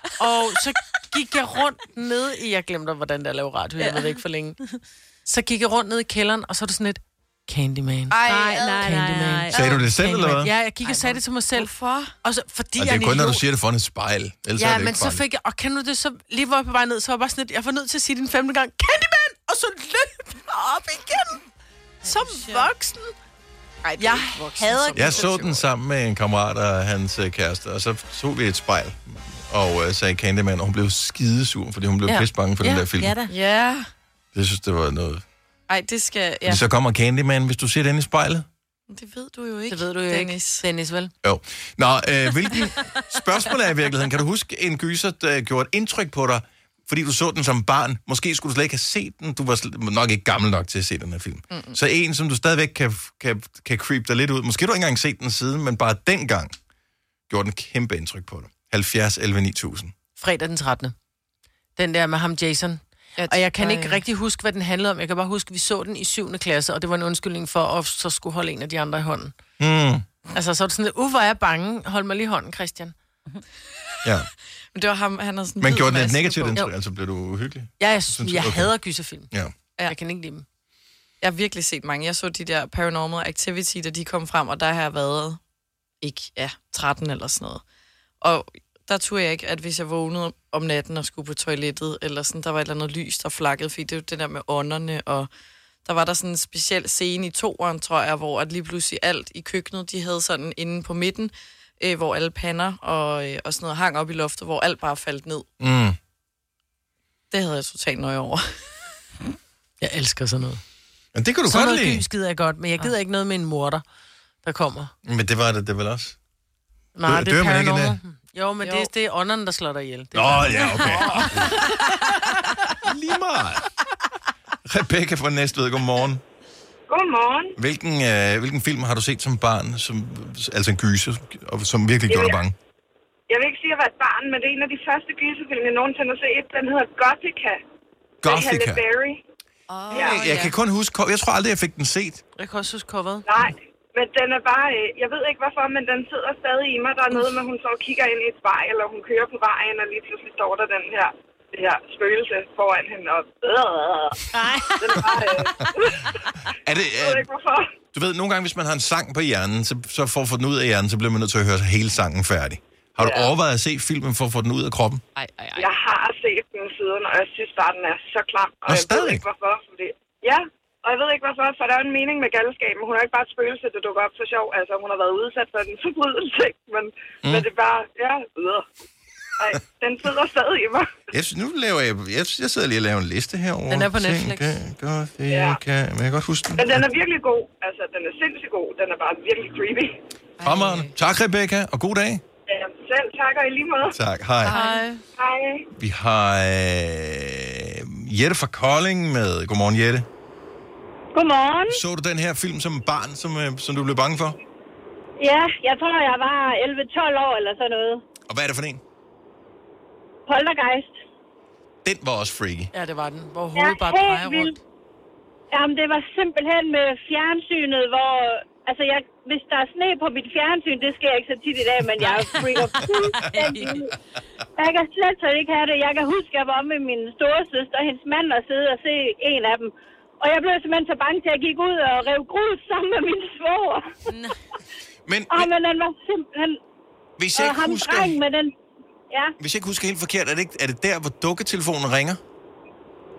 Og så gik jeg rundt ned i... Jeg glemte, hvordan der laver radio. Jeg ved det ikke for længe. Så gik jeg rundt ned i kælderen, og så er det sådan et Candyman. Ej, Nej, nej, nej, Candyman. nej. Sagde du det selv, eller hvad? Ja, jeg gik og sagde det til mig selv. Hvorfor? Og så, fordi Og jeg det er kun, når du siger det foran et spejl. Ellers er Ja, det men ikke så fik jeg... Og kan du det så... Lige hvor jeg var på vej ned, så var jeg bare sådan lidt... Jeg var nødt til at sige din femte gang. Candyman! Og så løb jeg op igen. Som voksen. Ej, er Jeg ikke voksen, hader som Jeg så 26 den sammen med en kammerat og hans øh, kæreste, og så tog vi et spejl og øh, sagde Candyman, og hun blev skidesur, fordi hun blev. Ja. pisse bange for ja. den der film. Ja da. Ja. Jeg synes, det var noget... Ej, det skal... Ja. Ja, Så kommer Candyman, hvis du ser den i spejlet. det ved du jo ikke, Det ved du jo Dennis. ikke. Dennis, vel? Jo. Nå, øh, hvilken spørgsmål er i virkeligheden? Kan du huske en gyser, der gjorde et indtryk på dig, fordi du så den som barn? Måske skulle du slet ikke have set den. Du var nok ikke gammel nok til at se den her film. Mm-mm. Så en, som du stadigvæk kan, kan, kan creep dig lidt ud. Måske du ikke engang set den siden, men bare dengang gjorde den kæmpe indtryk på dig. 70 11 9000. Fredag den 13. Den der med ham, Jason. Ja, Og jeg kan ej. ikke rigtig huske, hvad den handlede om. Jeg kan bare huske, at vi så den i 7. klasse, og det var en undskyldning for at så skulle holde en af de andre i hånden. Mm. Altså, så er det sådan lidt, uh, hvor er jeg bange. Hold mig lige i hånden, Christian. Ja. Men det var ham, han har sådan en Men gjorde den et negativt indtryk? Altså blev du uhyggelig? Ja, jeg, Synes jeg Okay. hader gyserfilm. Ja. Ja. Jeg kan ikke lide dem. Jeg har virkelig set mange. Jeg så de der Paranormal Activity, da de kom frem, og der har jeg været, ikke, ja, 13 eller sådan noget. Og der turde jeg ikke, at hvis jeg vågnede om natten og skulle på toilettet, eller sådan, der var et eller andet lys, der flakkede, fordi det er jo det der med ånderne, og der var der sådan en speciel scene i toeren, tror jeg, hvor at lige pludselig alt i køkkenet, de havde sådan inde på midten, øh, hvor alle pander og, øh, og sådan noget hang op i loftet, hvor alt bare faldt ned. Mm. Det havde jeg totalt nøje over. Jeg elsker sådan noget. Men det kan du Sådan godt noget lide. gys gider jeg godt, men jeg gider ikke noget med en morter, der kommer. Men det var det, det vel også. Nej, Dør- det dør er man ikke af. Jo, men Jo. Det, er- det er ånderne, der slår dig ihjel. Det Nå, er ja, okay. Lige meget. Rebecca fra Næstved, godmorgen. Godmorgen. Hvilken, øh, hvilken film har du set som barn, som, altså en gyser, og som virkelig gjorde dig bange? Jeg vil ikke sige, at jeg var et barn, men det er en af de første gyserfilm, jeg nogensinde har set. Den hedder Gothica. Gothica. Halle Berry. Oh, Ja. Jeg kan kun huske, jeg tror aldrig, jeg fik den set. Jeg kan også huske coveret. Nej, men den er bare... øh, Jeg ved ikke hvorfor, men den sidder stadig i mig. Der er noget med, at hun så kigger ind i et spejl, eller hun kører på vejen, og lige pludselig står der den her, det her spøgelse foran hende. Og, Nej. den er bare... Øh, Er det, jeg ved øh, ikke hvorfor. du ved, nogle gange, hvis man har en sang på hjernen, så, så for at få den ud af hjernen, så bliver man nødt til at høre hele sangen færdig. Har du Ja. overvejet at se filmen for at få den ud af kroppen? Ej, ej, ej. Jeg har set den siden, og jeg synes bare, den er så klam. Og Nå, jeg ved stadigvæk? ikke hvorfor. Fordi... Ja, og jeg ved ikke hvorfor, for der er en mening med galskaben. Hun er ikke bare et spøgelse, der dukker op for sjov. Altså, hun har været udsat for en forbrydelse, men, mm. men det er bare, ja, videre. Ej, den sidder stadig i mig. Jeg, synes, nu laver jeg, jeg, jeg sidder lige og laver en liste herover. Den er på Netflix. Gør det, Ja. kan. Men jeg kan godt huske den. Men den er virkelig god. Altså, den er sindssygt god. Den er bare virkelig creepy. Fremragende. Tak, Rebecca, og god dag. Ja, selv tak, og i lige måde. Tak, hej. Hej. Hej. Vi har øh, Jette fra Kolding med. Godmorgen, Jette. Godmorgen. Så du den her film som barn, som, øh, som du blev bange for? Ja, jeg tror, jeg var 11-12 år eller sådan noget. Og hvad er det for en? Poltergeist. Den var også freaky. Ja, det var den. Hvor hovedet bare helt drejer rundt. Jamen, det var simpelthen med fjernsynet, hvor... Altså, jeg, hvis der er sne på mit fjernsyn, det sker ikke så tit i dag, men jeg freaker fuldstændig ud. Jeg kan slet slet ikke have det. Jeg kan huske, at jeg var med min storesøster og hendes mand og sidde og se en af dem. Og jeg blev simpelthen så bange til, at jeg gik ud og rev grus sammen med min svoger. Men, Og men men den var simpelthen... hvis, jeg Og ikke ham husker, dreng med den... Ja, hvis jeg ikke husker helt forkert, er det, ikke, er det der, hvor dukketelefonen ringer?